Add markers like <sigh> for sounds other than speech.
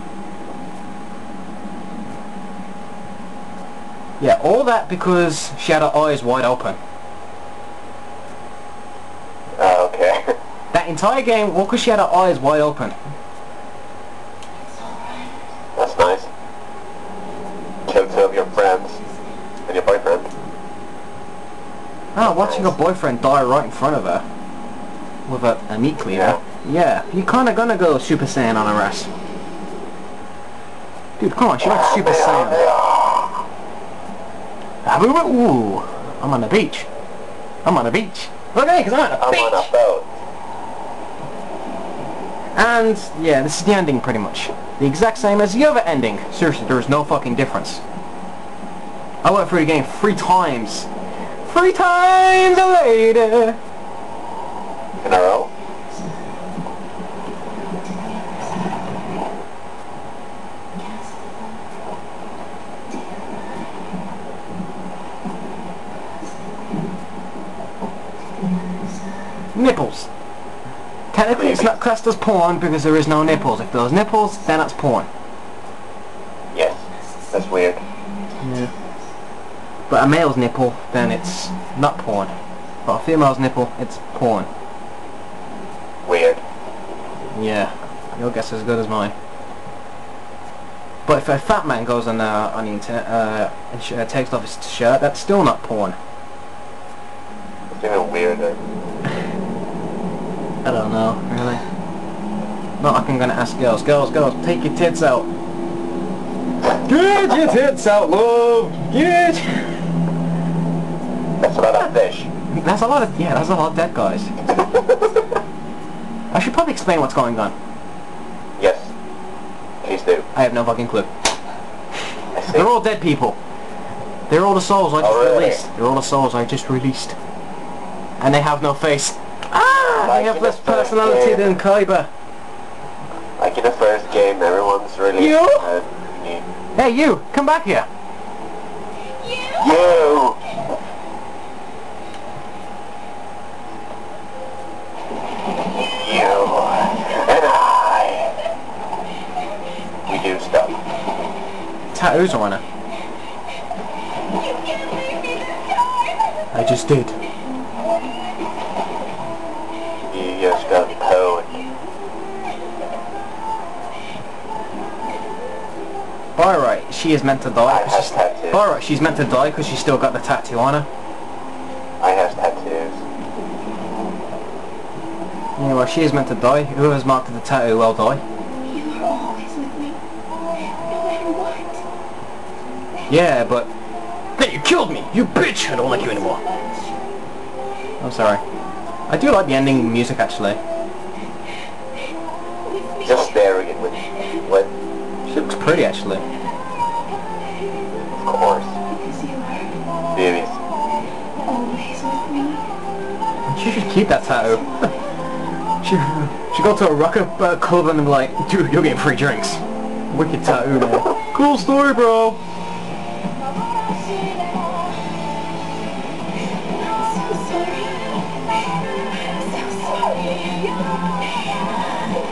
Yeah, all that because she had her eyes wide open. Oh, okay. <laughs> That entire game, all because she had her eyes wide open. That's nice. Kill two of your friends and your boyfriend. Ah, watching her boyfriend die right in front of her with a, a meat cleaver. Yeah, you're kind of gonna go Super Saiyan on her ass. Dude, come on, she went Super Saiyan. Ooh, I'm on the beach. I'm on the beach. Look at me, 'cause I'm on I'm beach. on a boat. And yeah, this is the ending pretty much. The exact same as the other ending. Seriously, there is no fucking difference. I went through the game three times. Three times later. In a row? Nipples. Technically it's not classed as porn because there is no nipples. If there's nipples, then it's porn. Yes. That's weird. Yeah. But a male's nipple, then it's not porn. But a female's nipple, it's porn. Weird. Yeah. Your guess is as good as mine. But if a fat man goes on uh, on the internet uh, and sh uh, takes off his shirt, that's still not porn. It's even weirder. I don't know, really. Not like I'm gonna ask girls. Girls, girls, take your tits out. Get your tits out, love! Get... That's a lot of fish. That's a lot of, yeah, that's a lot of dead guys. I should probably explain what's going on. Yes. Please do. I have no fucking clue. I see. They're all dead people. They're all the souls I just Oh, really? released. They're all the souls I just released. And they have no face. Like they have less personality game. than Kaiba. Like in the first game, everyone's really... You? Uh. Hey, you! Come back here! You! You and I. We do stuff. Tattoos on her. I just did. Just got pwned. Alright, she is meant to die. I have tattoos. Alright, she's meant to die because she's still got the tattoo on her. I have tattoos. Yeah, well, she is meant to die. Whoever's marked the tattoo will die. You are always with me, no matter what. Yeah, but... Then you killed me! You bitch! I don't like you anymore. I'm sorry. I do like the ending music, actually. Just staring at with what? She looks pretty, actually. Of course. Because you Babies. always with me. She should keep that tattoo. <laughs> she she go to a rocker uh, club and be like, dude, you're getting free drinks. Wicked tattoo, man. cool story, bro.